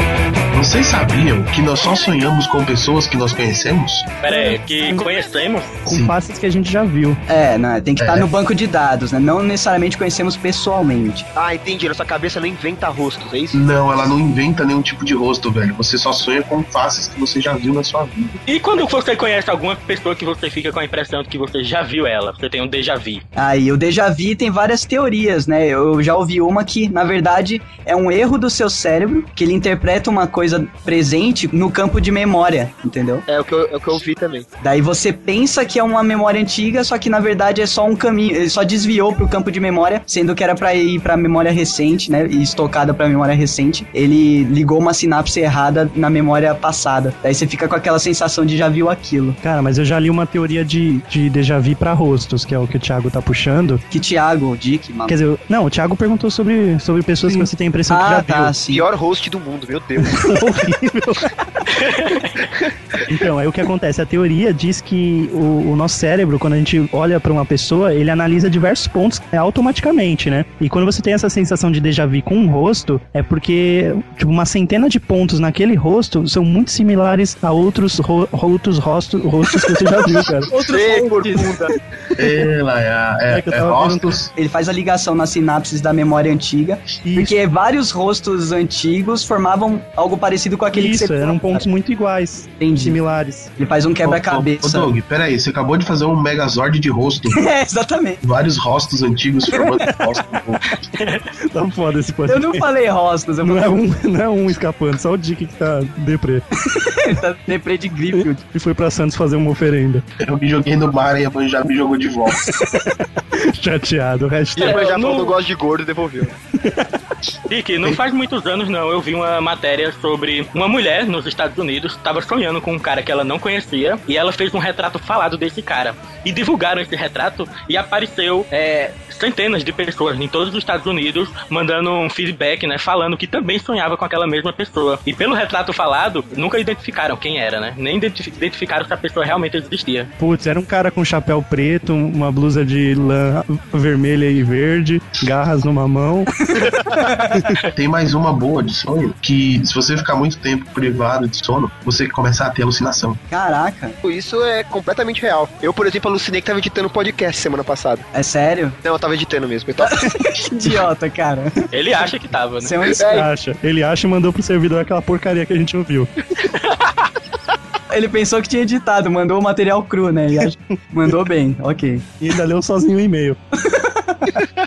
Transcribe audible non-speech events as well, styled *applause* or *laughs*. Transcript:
Vocês sabiam que nós só sonhamos com pessoas que nós conhecemos? Pera aí, que conhecemos. Com faces que a gente já viu. É, né? Tem que estar É. no banco de dados, né? Não necessariamente conhecemos pessoalmente. Ah, entendi. Na sua cabeça não inventa rostos, é isso? Não, ela não inventa nenhum tipo de rosto, velho. Você só sonha com faces que você já viu na sua vida. E quando você conhece alguma pessoa que você fica com a impressão de que você já viu ela, você tem um déjà vu. Aí, o déjà vu tem várias teorias, né? Eu já ouvi uma que, na verdade, é um erro do seu cérebro, que ele interpreta uma coisa presente no campo de memória, entendeu? É o que eu, é o que eu vi também. Daí você pensa que é uma memória antiga, só que na verdade é só um caminho, ele só desviou pro campo de memória, sendo que era pra ir pra memória recente, né? E estocada pra memória recente. Ele ligou uma sinapse errada na memória passada. Daí você fica com aquela sensação de já viu aquilo. Cara, mas eu já li uma teoria de, de déjà vu pra rostos, que é o que o Thiago tá puxando. Que Thiago, o Dick, mano. Quer dizer, não, o Thiago perguntou sobre, sobre pessoas que você tem a impressão que já Ah, viu. tá, sim. Pior host do mundo, meu *laughs* Deus. Então, aí o que acontece? A teoria diz que o, o nosso cérebro, quando a gente olha pra uma pessoa, ele analisa diversos pontos é, automaticamente, né? E quando você tem essa sensação de déjà vu com um rosto, é porque, tipo, uma centena de pontos naquele rosto são muito similares a outros, ro outros rostos, rostos que você já viu, cara. Sei, corcunda. Ela é, É é, que eu é tava rostos. Ele faz a ligação nas sinapses da memória antiga, E isso, *laughs* porque vários rostos antigos formavam algo parecido com aquele isso um que você eram pontos muito iguais, Entendi. similares. Ele faz um Ô, ô, quebra-cabeça. Doug, peraí, você acabou de fazer um megazord de rosto. *laughs* É, exatamente. Vários rostos antigos formando rosto. novo. Tá foda esse Eu podcast. não falei rostos, eu Não é, falei um, *laughs* não é um escapando, só o Dick que tá deprê. tá deprê de Griffield. E foi pra Santos fazer uma oferenda. *laughs* Eu me joguei no mar e a mãe já me jogou de volta. Chateado, é E hashtag. a mãe já É, Eu falou não- não gosto de gordo e devolveu. Dick, não faz muitos anos não, eu vi uma matéria sobre uma mulher nos Estados Unidos estava sonhando com um cara que ela não conhecia e ela fez um retrato falado desse cara. E divulgaram esse retrato e apareceu é, centenas de pessoas em todos os Estados Unidos mandando um feedback, né, falando que também sonhava com aquela mesma pessoa. E pelo retrato falado, nunca identificaram quem era, né? Nem identi- identificaram se a pessoa realmente existia. Putz, era um cara com chapéu preto, uma blusa de lã vermelha e verde, garras numa mão. Tem mais uma boa de sonho, que se você ficar muito tempo privado de sono, você começa a ter alucinação. Caraca, Isso é completamente real. Eu, por exemplo, alucinei que tava editando um podcast semana passada. é sério? Não, eu tava editando mesmo. *laughs* Eu tava... Que *laughs* idiota, cara. Ele acha que tava, né? Você é um... Ele escroto. acha, ele acha e mandou pro servidor aquela porcaria que a gente ouviu. Ele pensou que tinha editado, mandou o material cru, né? Ele acha- Mandou bem, ok. E ainda leu sozinho o e-mail.